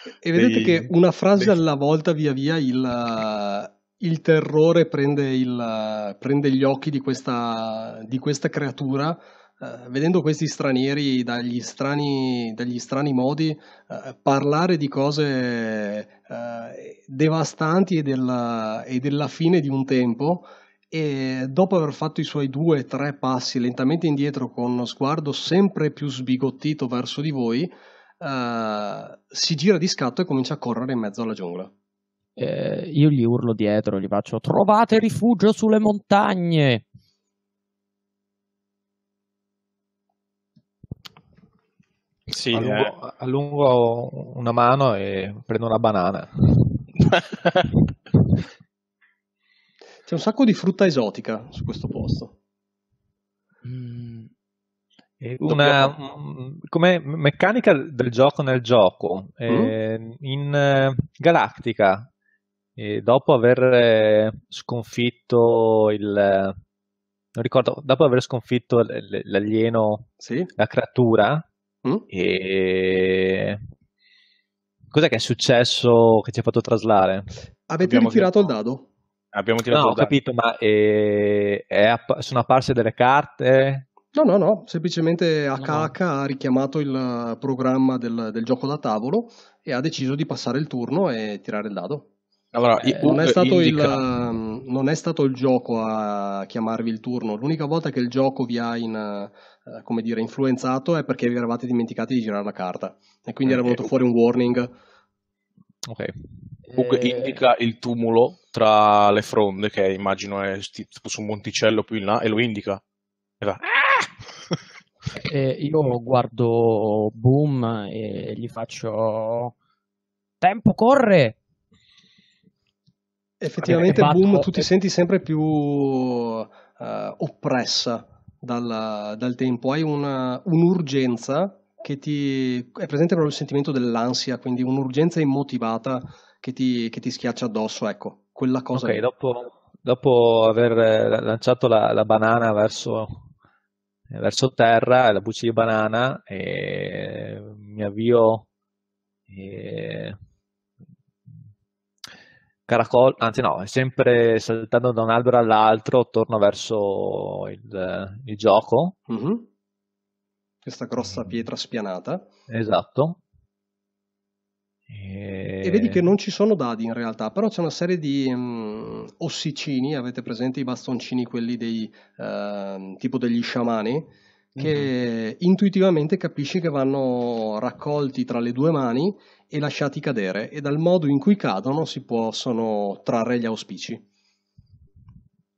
e vedete dei, che una frase dei... alla volta, via via, il, il terrore prende, il, prende, gli occhi di questa, di questa creatura Uh, vedendo questi stranieri dagli strani, dagli strani modi uh, parlare di cose uh, devastanti e della, e della, fine di un tempo e dopo aver fatto i suoi due o tre passi lentamente indietro con uno sguardo sempre più sbigottito verso di voi si gira di scatto e comincia a correre in mezzo alla giungla. Eh, io gli urlo dietro gli faccio trovate rifugio sulle montagne Sì, allungo, eh. allungo una mano e prendo una banana. C'è un sacco di frutta esotica su questo posto. Mm. Una, mm, come meccanica del gioco nel gioco, eh, mm. in eh, Galactica, eh, dopo aver eh, sconfitto il, non ricordo, dopo aver sconfitto l'alieno, sì. la creatura, Mm? E... Cos'è che è successo che ti ha fatto traslare? Avete Abbiamo ritirato il dado? Abbiamo tirato no, il ho capito, ma è... È app... sono apparse delle carte? No, no, no, semplicemente HH no. ha richiamato il programma del, del, gioco da tavolo e ha deciso di passare il turno e tirare il dado. Allora, eh, non, è indica... il, non, è stato il, gioco a chiamarvi il turno, l'unica volta che il gioco vi ha in, come dire, influenzato è perché vi eravate dimenticati di girare la carta e quindi okay. era venuto fuori un warning. Ok. Comunque eh... indica il tumulo tra le fronde, che immagino è tipo su un monticello più in là, e lo indica. E va. E io guardo Boom e gli faccio tempo corre Effettivamente, boom, tu ti senti sempre più uh, oppressa dal, dal, tempo, hai una, un'urgenza che ti... è presente proprio il sentimento dell'ansia, quindi un'urgenza immotivata che ti, che ti schiaccia addosso, ecco, quella cosa. Ok, dopo, dopo, aver lanciato la, la banana verso, verso, terra, la buccia di banana, e mi avvio... E caracol, anzi no, è sempre saltando da un albero all'altro, torno verso il, il gioco. Mm-hmm. Questa grossa mm. pietra spianata. Esatto. E... e... vedi che non ci sono dadi in realtà, però c'è una serie di um, ossicini, avete presente i bastoncini, quelli dei, uh, tipo degli sciamani? che mm-hmm. intuitivamente capisci che vanno raccolti tra le due mani e lasciati cadere e dal modo in cui cadono si possono trarre gli auspici.